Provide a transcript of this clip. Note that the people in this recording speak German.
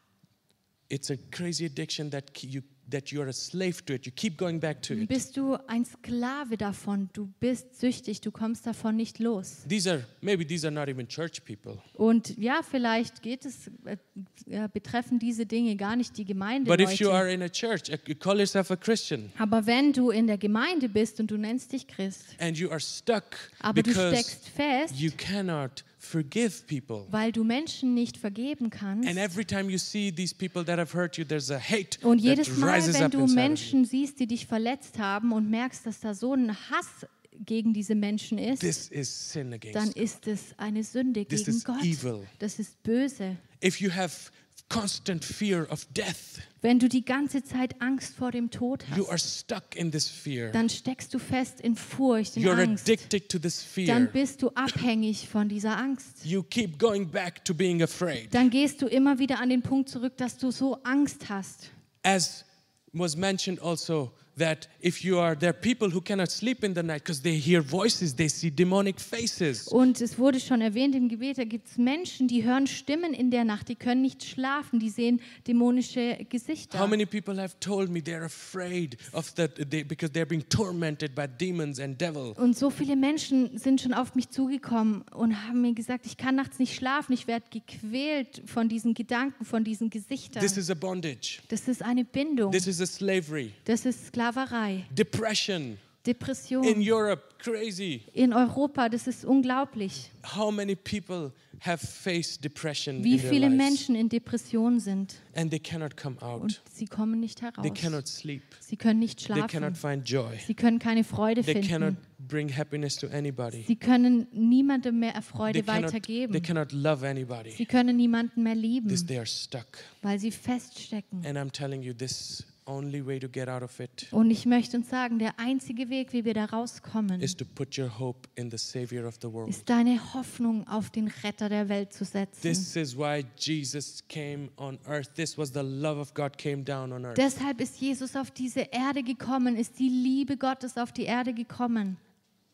it's a crazy addiction that ke- you that you are a slave to it. You keep going back to it. bist du ein Sklave davon. Du bist süchtig, du kommst davon nicht los. These are maybe these are not even church people. Und ja, vielleicht geht es, äh, äh, betreffen diese Dinge gar nicht die Gemeinde. But if you Leute. are in a church, uh, you call yourself a Christian, Aber wenn du in der Gemeinde bist und du nennst dich Christ, and you are stuck aber du because steckst fest, you cannot forgive people. weil du Menschen nicht vergeben kannst. And every time you see these people that have hurt you, there's a hate Und that jedes Mal, rises wenn up du inside of you. Menschen siehst, die dich verletzt haben und merkst, dass da so ein Hass gegen diese Menschen ist, This is sin dann against. God. ist es eine Sünde This gegen is Gott. evil. Das ist böse. If you have constant fear of death, Wenn du die ganze Zeit Angst vor dem Tod you are hast, stuck in this fear. dann steckst du fest in Furcht, in You're Angst. addicted to this Dann fear. bist du abhängig von dieser Angst. You keep going back to being afraid. Dann gehst du immer wieder an den Punkt zurück, dass du so Angst hast. as was mentioned also that if you are there are people who cannot sleep in the night because they hear voices they see demonic faces Und es wurde schon erwähnt im Gebet, da gibt es Menschen, die hören Stimmen in der Nacht, die können nicht schlafen, die sehen dämonische how Gesichter. many people have told me they're afraid of that they, because they're being tormented by demons and devil Und so viele Menschen sind schon auf mich zugekommen und haben mir gesagt, ich kann nachts nicht schlafen, ich werde gequält von diesen Gedanken, von diesen Gesichtern. this is a bondage Das ist eine Bindung, this is a slavery das ist Sklaverei, depression in Depression europe crazy in Europa, das ist unglaublich, how many people have faced depression wie in their viele lives Menschen in Depressionen sind and they cannot come out und sie kommen nicht they heraus. cannot sleep Sie können nicht they cannot schlafen, find joy sie können keine Freude they cannot finden. bring happiness to anybody Sie können niemandem mehr they Freude cannot, they weitergeben. cannot love anybody. Sie können niemanden mehr This, lieben, they are stuck. weil sie feststecken. And I'm telling you, this only way to get out of it Und ich möchte uns sagen, der einzige Weg, wie wir da rauskommen, is to put your hope in the Savior of the world. ist deine Hoffnung auf den Retter der Welt zu setzen. This is why Jesus came on earth. This was the love of God came down on earth. Deshalb ist Jesus auf diese Erde gekommen, ist die Liebe Gottes auf die Erde gekommen,